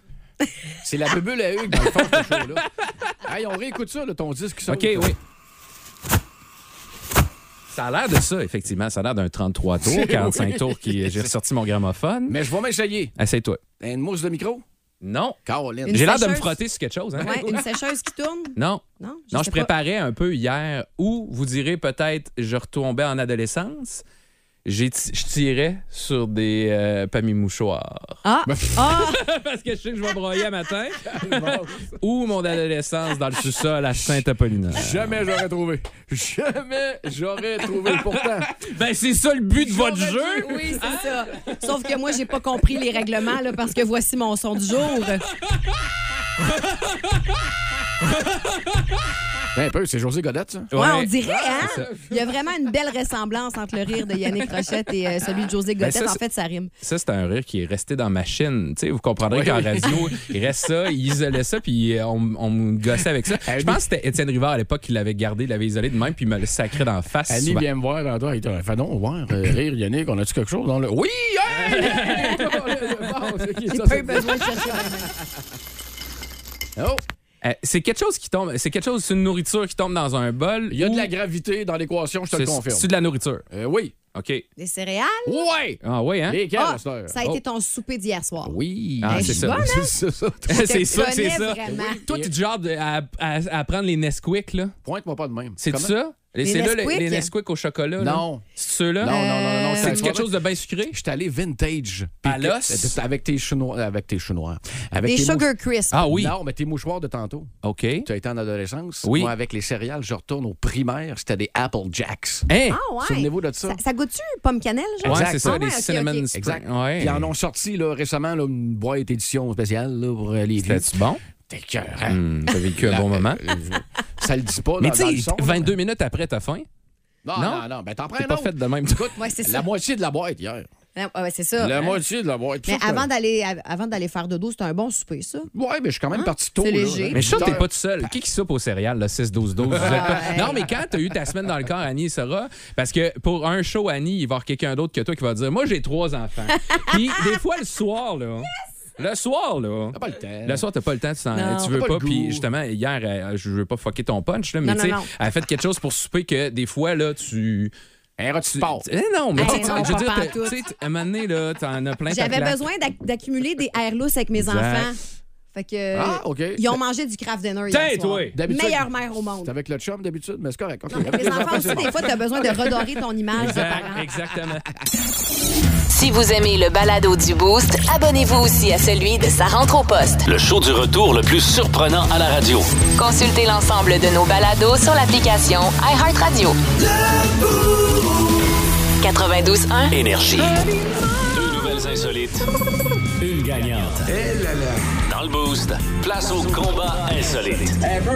C'est la bubule à Hugues, dans le fond, ce show-là. Hey, on réécoute ça, là, ton disque. saute. OK, oui. Ça a l'air de ça, effectivement. Ça a l'air d'un 33 tours, 45 tours qui. euh, J'ai ressorti mon gramophone. Mais je vais m'essayer. Essaye-toi. T'as une mousse de micro? Non. Caroline. Une J'ai l'air de me sécheuse. frotter sur quelque chose, hein? Ouais, une sécheuse qui tourne. Non. Non, je Non, je sais pas. préparais un peu hier où, vous direz peut-être, je retombais en adolescence. J'ai ti- Je tirais sur des euh, pamis mouchoirs. Ah, ah, Parce que je sais que je vais broyer à matin. Bon, Ou mon adolescence dans le sous-sol à Saint-Apollinaire. Jamais j'aurais trouvé. Jamais j'aurais trouvé. Pourtant, Ben, c'est ça le but de votre J'aurais jeu. oui, c'est ça. Sauf que moi, j'ai pas compris les règlements là, parce que voici mon son du jour. Ben, un peu, c'est José Godette, ça. Ouais, on dirait, Ah, hein? Il y a vraiment une belle ressemblance entre le rire de Yannick Rochette et euh, celui de José Ben, Godet. ça, en c'est- fait, ça rime. Ça, c'est un rire qui est resté dans ma chaîne. Tu sais, vous comprendrez Oui. qu'en radio, il reste ça, il isolait ça, puis euh, on, on me gossait avec ça. Je pense que c'était Étienne Rivard à l'époque qui l'avait gardé, il l'avait isolé de même, puis il me le sacrait dans la face. Annie souvent. vient me voir, en disant, Hey, fais donc voir, euh, rire Yannick, on a-tu quelque chose dans le... Oui! hey! Bon, c'est qui, J'ai ça, pas c'est- eu besoin de chercher. la main. Oh, Euh, c'est quelque chose qui tombe, c'est quelque chose, c'est une nourriture qui tombe dans un bol. il y a de la ou- gravité dans l'équation, je te le C'est confirme. c'est de la nourriture. Euh, oui. OK. Des céréales? Ouais! Ah oui, hein? Les Ah, caves, ça c'est a été ton souper d'hier soir. Oui. Ah, Ben, c'est ça. je suis bonne, hein? C'est ça. c'est Je ça, c'est connais ça. vraiment. Toi, tu genre de- à, à- à prendre les Nesquik, là. Pointe-moi pas de même. C'est Comment? ça? Les- Les C'est là les, Nesquik? les Nesquik au chocolat? là? Non. C'est ceux-là? Non, non, non, non. Euh, ça, C'est tu quelque vas- chose de bien sucré? Je suis allé vintage. Puis À l'os? que- Euh, Avec tes chenois. euh, Avec tes chenois. Avec Des tes mouch- Sugar Crisp. Ah oui. Non, Hein? mais tes mouchoirs de tantôt. OK. Tu as été en adolescence. Oui. Moi, avec les céréales, je retourne au primaire. C'était des Apple Jacks. Hey! Ah ouais. Souvenez-vous de ça? Ça, ça goûte-tu pomme cannelle, genre? Hein? Ouais, Exact. c'est ça, Ah les ouais, ok, cinnamon ok. spring. Exact. Ouais. Puis en ont sorti là, récemment là, une boîte édition spéciale là, pour euh, les vieux. C'était-tu bon? T'es cœur, hein? Hmm, T'as vécu un bon moment. Ça le dit pas. Mais dans- dans le tu sais, son, là. 22 minutes après, t'as faim. Non, non. non, non. Ben, t'en prends T'es un pas autre. fait de même. Écoute, Ouais, c'est ça. la moitié de la boîte hier. Ah ouais, c'est ça. La Hein? moitié de la boîte. Mais Ça, avant c'est- d'aller avant d'aller faire dodo, c'est un bon souper ça. Ouais, mais je suis quand même parti tôt. Hein? C'est là. léger. Mais je suis sûr que t'es Heures. pas tout seul. Qui qui soupe aux céréales, là, 6-12-12? Vous êtes pas- Non, mais quand t'as eu ta semaine dans le corps, Annie et Sarah, parce que pour un show, Annie, il va y avoir quelqu'un d'autre que toi qui va dire Moi, j'ai trois enfants. Puis des fois, le soir, là. Le soir, là. T'as pas le temps. Le soir, t'as pas le temps, tu, t'en- Non. tu veux T'as pas. pas le goût. Puis justement, hier, euh, je veux pas fucker ton punch, là, mais non, tu sais, non. elle a fait quelque chose pour souper que des fois, là, tu. Un rôti tu- de porc. Eh non, mais Eh tu sais, non, je veux pas dire, t'as- pantoute. tu sais, à un moment donné, là, t'en as plein ta J'avais plaque. besoin d'ac- d'accumuler des air lousses avec mes Exact. enfants. Fait que Ah, OK. ils ont mangé du craft dinner Tiens, hier soir. toi. D'habitude- Meilleure mère au monde. C'est avec le chum d'habitude, mais c'est correct. OK. Avec les enfants aussi, des fois, tu as besoin de redorer ton image de Exact, parent. exactement. Si vous aimez le balado du Boost, abonnez-vous aussi à celui de sa rentre au poste. Le show du retour le plus surprenant à la radio. Consultez l'ensemble de nos balados sur l'application iHeartRadio. 92.1 Énergie. Deux nouvelles insolites. Une gagnante. Dans le Boost, place au combat insolite.